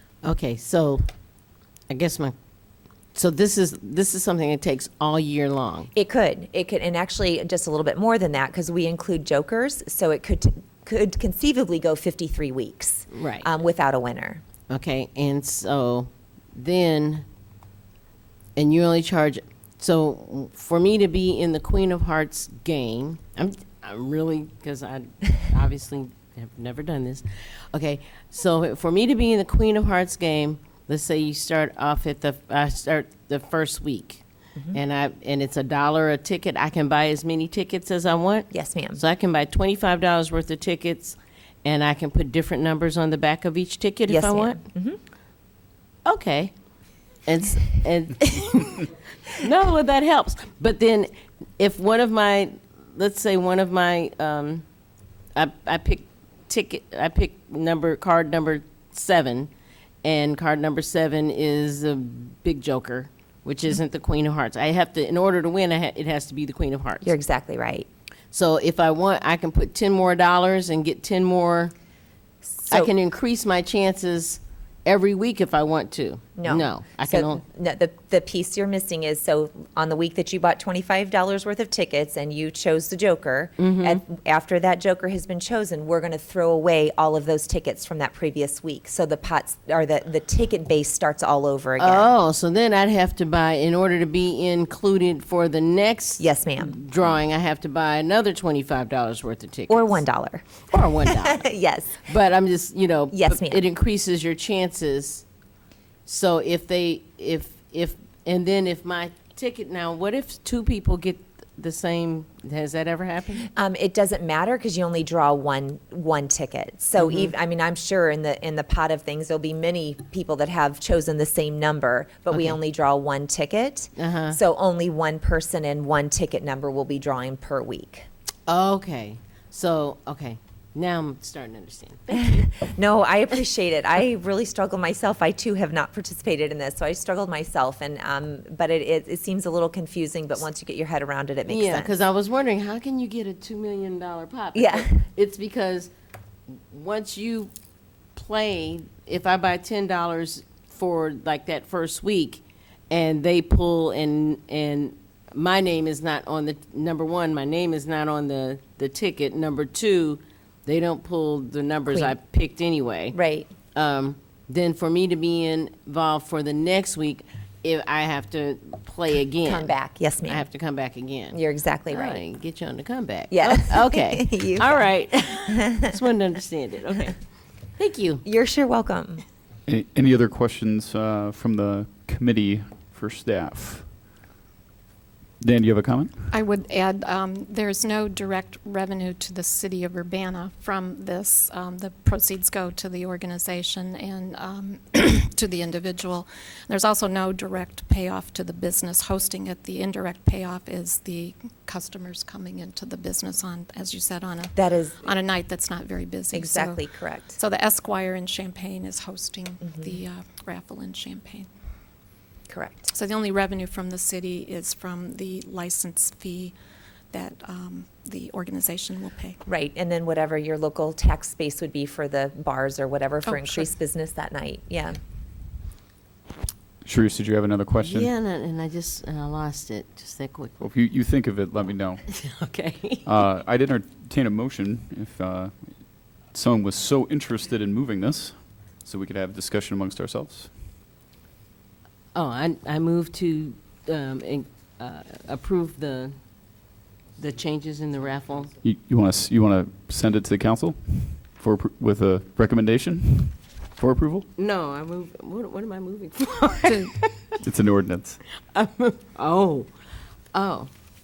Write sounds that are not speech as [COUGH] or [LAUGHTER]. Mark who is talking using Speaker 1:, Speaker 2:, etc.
Speaker 1: Okay, so I guess my, so this is, this is something that takes all year long.
Speaker 2: It could. It could, and actually just a little bit more than that because we include jokers. So it could, could conceivably go 53 weeks.
Speaker 1: Right.
Speaker 2: Um, without a winner.
Speaker 1: Okay, and so then, and you only charge, so for me to be in the Queen of Hearts game, I'm, I'm really, because I obviously have never done this. Okay, so for me to be in the Queen of Hearts game, let's say you start off at the, I start the first week. And I, and it's a dollar a ticket, I can buy as many tickets as I want?
Speaker 2: Yes, ma'am.
Speaker 1: So I can buy twenty-five dollars worth of tickets, and I can put different numbers on the back of each ticket
Speaker 2: Yes,
Speaker 1: if I
Speaker 2: ma'am.
Speaker 1: want. Okay, and s- and [LAUGHS] no, well, that helps. But then, if one of my, let's say one of my, um, I I pick ticket, I pick number card number seven, and card number seven is a big joker, which isn't the Queen of Hearts. I have to, in order to win, I ha- it has to be the Queen of Hearts.
Speaker 2: You're exactly right.
Speaker 1: So if I want, I can put ten more dollars and get ten more. I
Speaker 2: So-
Speaker 1: can increase my chances every week if I want to.
Speaker 2: No.
Speaker 1: no, I
Speaker 2: So,
Speaker 1: can. on-
Speaker 2: No, the, the piece you're missing is, so on the week that you bought twenty-five dollars worth of tickets and you chose the joker,
Speaker 1: Mm-hmm.
Speaker 2: and after that joker has been chosen, we're gonna throw away all of those tickets from that previous week. So the pots, or the, the ticket base starts all over again.
Speaker 1: Oh, so then I'd have to buy in order to be included for the next
Speaker 2: Yes, ma'am.
Speaker 1: drawing. I have to buy another twenty five dollars worth of tickets
Speaker 2: Or one dollar. [LAUGHS]
Speaker 1: or one dollar.
Speaker 2: Yes,
Speaker 1: But I'm just, you know.
Speaker 2: Yes,
Speaker 1: b-
Speaker 2: ma'am.
Speaker 1: It increases your chances. So if they, if, if, and then if my ticket, now what if two people get the same, has that ever happened?
Speaker 2: um, it doesn't matter because you only draw one, one ticket. So
Speaker 1: Mm-hmm.
Speaker 2: eve I mean, I'm sure in the, in the pot of things, there'll be many people that have chosen the same number, but we
Speaker 1: Okay.
Speaker 2: only draw one ticket.
Speaker 1: Uh-huh.
Speaker 2: So only one person and one ticket number will be drawing per week.
Speaker 1: Okay, so, okay, now I'm starting to understand.
Speaker 2: No, I appreciate it. I
Speaker 1: [LAUGHS]
Speaker 2: really struggle myself. I too have not participated in this, so I struggled myself. And um, but it, it, it seems a little confusing. But once you get your head around it, it makes
Speaker 1: Yeah,
Speaker 2: sense.
Speaker 1: because I was wondering, how can you get a two million dollar pop?
Speaker 2: Yeah.
Speaker 1: Because [LAUGHS] It's because once you play, if I buy ten dollars for like that first week, and they pull and, and my name is not on the, number one, my name is not on the, the ticket. Number two, they don't pull the numbers I
Speaker 2: Queen.
Speaker 1: picked anyway.
Speaker 2: Right.
Speaker 1: um, then for me to be involved for the next week, if I have to play again.
Speaker 2: Come back. Yes, ma'am.
Speaker 1: I have to come back again.
Speaker 2: You're exactly right.
Speaker 1: Alright, get you on the comeback.
Speaker 2: Yes.
Speaker 1: Oh, Okay.
Speaker 2: [LAUGHS] You
Speaker 1: All right.
Speaker 2: [LAUGHS]
Speaker 1: Just wanted to understand it. Okay. Thank you.
Speaker 2: You're sure welcome.
Speaker 3: Any, any other questions uh, from the committee for staff? Dan, do you have a comment?
Speaker 4: I would add, um, there's no direct revenue to the city of Urbana from this. Um, The proceeds go to the organization and um, [CLEARS THROAT] to the individual. There's also no direct payoff to the business hosting it. The indirect payoff is the customers coming into the business on, as you said, on a,
Speaker 2: That is
Speaker 4: on a night that's not very busy. So-
Speaker 2: exactly correct. Mm-hmm.
Speaker 4: So the Esquire in Champaign is hosting the uh, raffle in Champaign.
Speaker 2: Correct.
Speaker 4: So the only revenue from the city is from the license fee that um, the organization will pay.
Speaker 2: Right, and then whatever your local tax base would be for the bars or whatever
Speaker 4: Oh,
Speaker 2: for
Speaker 4: sure.
Speaker 2: increased business that night, yeah.
Speaker 3: Sharice, did you have another question?
Speaker 1: Yeah, and I- and I just, and I lost it just that quick.
Speaker 3: Well, if you, you think of it, let me know.
Speaker 1: [LAUGHS] Okay.
Speaker 3: Uh, I'd entertain a motion if uh, someone was so interested in moving this, so we could have discussion amongst ourselves.
Speaker 1: Oh, I, I move to, um, in- uh, approve the, the changes in the raffle.
Speaker 3: You, you want to you want to send it to the council for appro- with a recommendation for approval?
Speaker 1: No, I move, what, what am I moving for? [LAUGHS]
Speaker 4: To-
Speaker 3: It's an ordinance.
Speaker 1: Oh, oh.